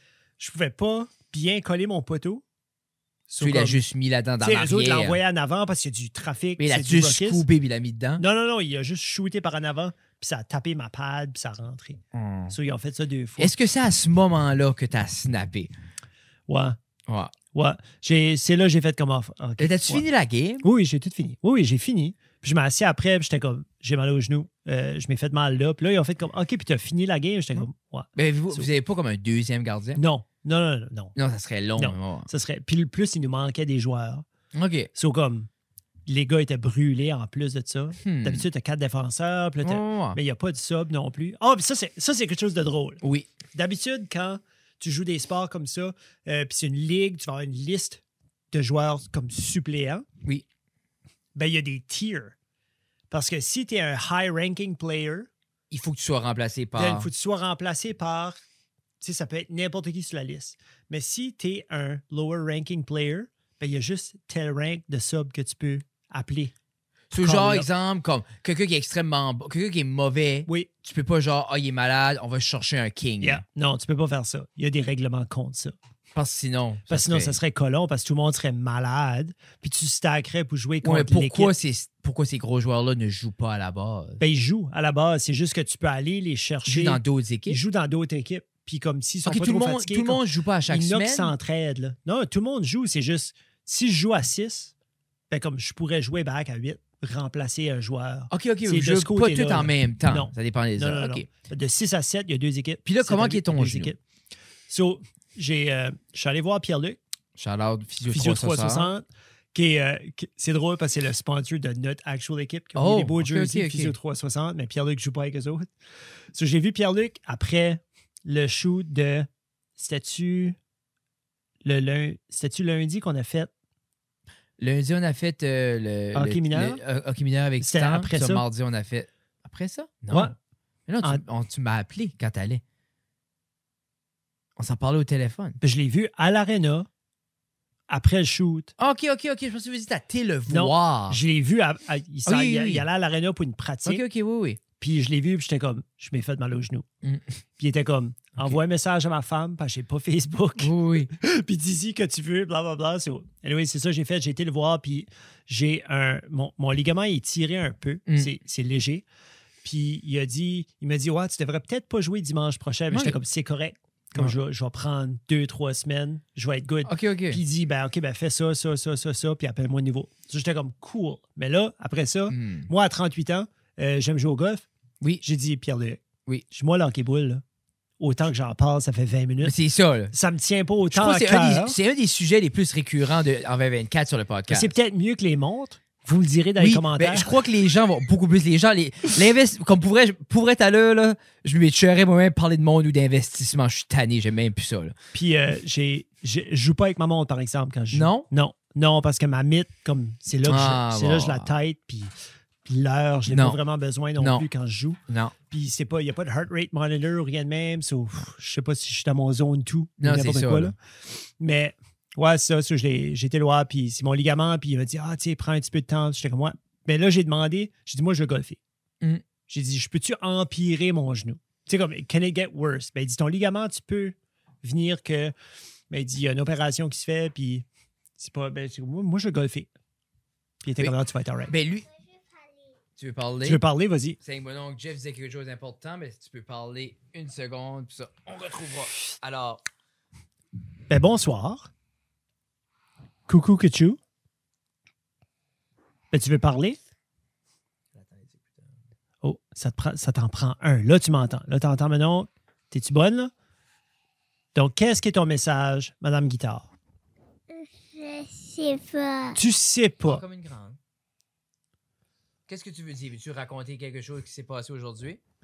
je pouvais pas bien coller mon poteau. Tu l'as juste mis là-dedans dans Tu sais, eux autres l'ont l'arrière. envoyé en avant parce qu'il y a du trafic. Mais il a c'est du juste ruckus. coupé puis il l'a mis dedans. Non, non, non, il a juste shooté par en avant, puis ça a tapé ma pad, puis ça a rentré. Hmm. So, ils ont fait ça deux fois. Est-ce que c'est à ce moment-là que t'as snappé? Ouais, Ouais. ouais. J'ai- C'est là que j'ai fait comme off. Ok, Et T'as-tu ouais. fini la game? Oui, oui, j'ai tout fini. Oui, oui, j'ai fini. Puis je m'ai assis après, puis j'étais comme, j'ai mal au genou. Euh, je m'ai fait mal là. Puis là, ils ont fait comme, OK, puis t'as fini la game. J'étais comme, ouais. Mais Ben, vous, C'est- vous avez pas comme un deuxième gardien? Non, non, non, non, non. Non, ça serait long. hein, Non. Ça serait... Puis le plus, il nous manquait des joueurs. ouais. OK. So, comme, les gars étaient brûlés en plus de ça. Hmm. D'habitude, t'as quatre défenseurs, puis là, t'as- Ouais, ouais. Mais il n'y a pas de sub non plus. Ah, puis ça, c'est ça, c'est quelque chose de drôle. Oui. D'habitude, quand tu joues des sports comme ça, euh, puis c'est une ligue, tu vas avoir une liste de joueurs comme suppléants, Oui. ben il y a des tiers. Parce que si tu es un high-ranking player, Il faut que tu sois remplacé par. ben, il faut que tu sois remplacé par, tu sais, ça peut être n'importe qui sur la liste. Mais si tu es un lower-ranking player, ben il y a juste tel rank de sub que tu peux appeler. Ce genre, Call-up. exemple, comme quelqu'un qui est extrêmement. bo- Quelqu'un qui est mauvais, Oui, tu peux pas genre, ah, il est malade, on va chercher un king. yeah. non, tu peux pas faire ça. Il y a des règlements contre ça. Parce que sinon. Parce que sinon, serait- ça serait colon, parce que tout le monde serait malade, puis tu stackerais pour jouer Ouais, contre mais l'équipe. pourquoi, ces- pourquoi ces gros joueurs-là ne jouent pas à la base? Ben, ils jouent à la base, c'est juste que tu peux aller les Ils chercher. jouent dans d'autres ils équipes. jouent dans d'autres équipes, puis comme s'ils sont Ok, pas tout le trop monde, fatigués, tout le comme- monde joue pas à chaque il y en a qui semaine. s'entraident. là. Non, tout le monde joue, c'est juste, si je joue à 6, ben comme je pourrais jouer back à 8, remplacer un joueur. OK, OK, C'est vous de jouez ce pas côté-là, tout en là. même temps. Non. Ça dépend des Non, heures. non, OK. De 6 à 7, il y a deux équipes. Puis là, Sept comment à qu'est huit, ton il y a deux genou? équipes. So, j'ai, euh, je suis allé voir Pierre-Luc, Shout-out Physio, Physio 360. 360. Qui est, euh, qui- c'est drôle parce que c'est le sponsor de notre actual équipe qui a Oh, mis des beaux ok, jerseys ok, ok. Physio 360, mais Pierre-Luc joue pas avec eux autres. So, j'ai vu Pierre-Luc après le shoot de. C'était-tu le lun- c'était-tu lundi qu'on a fait Lundi, on a fait euh, le... Hockey le- mineur? le- euh, hockey mineur avec C'était Stan. après Après ça. ça. mardi, on a fait... Après ça? Non. Ouais. Mais non, tu, on- tu m'as appelé quand t'allais. On s'en parlait au téléphone. Ben, Je l'ai vu à l'arena après le shoot. OK, OK, OK. Je pensais que vous étiez t'es le Non, voir. Je l'ai vu, à- à- il, s'en- Ah. oui, il- oui. il allait à l'arena pour une pratique. OK, OK, oui, oui. Puis je l'ai vu, puis j'étais comme, je m'ai fait mal au genou. Mm. Puis il était comme, envoie un message à ma femme, parce que j'ai pas Facebook. Oui, oui. puis dis-y que tu veux, blablabla. So, Anyway, c'est ça que j'ai fait. J'ai été le voir, puis j'ai un. Mon, mon ligament est tiré un peu. Mm. C'est- C'est léger. Puis il a dit, il m'a dit, ouais, tu devrais peut-être pas jouer dimanche prochain. Mais Ouais. j'étais comme, c'est correct. Comme Ouais. je, vais- je vais prendre deux, trois semaines, je vais être good. OK, OK. Puis il dit, ben, OK, ben, fais ça, ça, ça, ça, ça, puis appelle-moi au niveau. So, j'étais comme, cool. Mais là, après ça, Hmm. moi, à 38 ans, euh, j'aime jouer au golf. Oui. J'ai dit, Pierre-Luc, Oui. je suis moi l'hockey-boule, là. Autant que j'en parle, ça fait 20 Mais minutes. C'est ça, là. Ça me tient pas Je autant trouve à que c'est un, cœur. des- c'est un des sujets les plus récurrents de, en 2024 sur le Mais podcast. C'est peut-être mieux que les montres. Vous le direz dans Oui, les ben, je commentaires. crois que les gens vont beaucoup plus. Les gens, les, l'invest- comme pour vrai, je- pour vrai, t'as là, là, je me tuerais moi-même parler de monde ou d'investissement. Je suis tanné, j'aime même plus ça. là. Puis euh, j'ai, j'ai- je joue pas avec ma montre, par exemple, quand je joue. Non? Non, non, parce que ma mythe, comme c'est là que, Ah, je, c'est là que je bon. la tête, puis l'heure, je n'ai Non. pas vraiment besoin non, Non. plus quand je joue. Non. Puis c'est pas, il n'y a pas de heart rate monitor ou rien de même. So, pff, je sais pas si je suis dans mon zone tout. ou Non, c'est n'importe ça, quoi, là. là. Mais ouais, ça, ça je l'ai- j'étais loin, puis c'est mon ligament, puis il m'a dit, ah, tu sais, prends un petit peu de temps. J'étais comme, ouais. Mais là, j'ai demandé, j'ai dit, moi, je veux golfer. Mm. J'ai dit, je peux-tu empirer mon genou? Tu sais, comme, can it get worse? Ben, il dit, ton ligament, tu peux venir que. Ben, il dit, il y a une opération qui se fait, puis c'est pas. Ben, je dis, moi, moi, je veux golfer. Puis il était Oui. comme, Ah, tu vas être alright. Ben lui, tu veux parler? tu veux parler? Vas-y. C'est bon, donc Jeff disait quelque chose d'important, mais si tu peux parler une seconde, puis ça, on retrouvera. Alors, Ben, bonsoir. Coucou, Kuchu. Ben, tu veux parler? Oh, ça te prend- ça t'en prend un. Là, tu m'entends. Là, tu entends maintenant. T'es-tu bonne, là? Donc, qu'est-ce qui est ton message, Madame Guitare? Je sais pas. Tu sais pas. comme une grande. Qu'est-ce que tu veux dire? Veux-tu raconter quelque chose qui s'est passé aujourd'hui?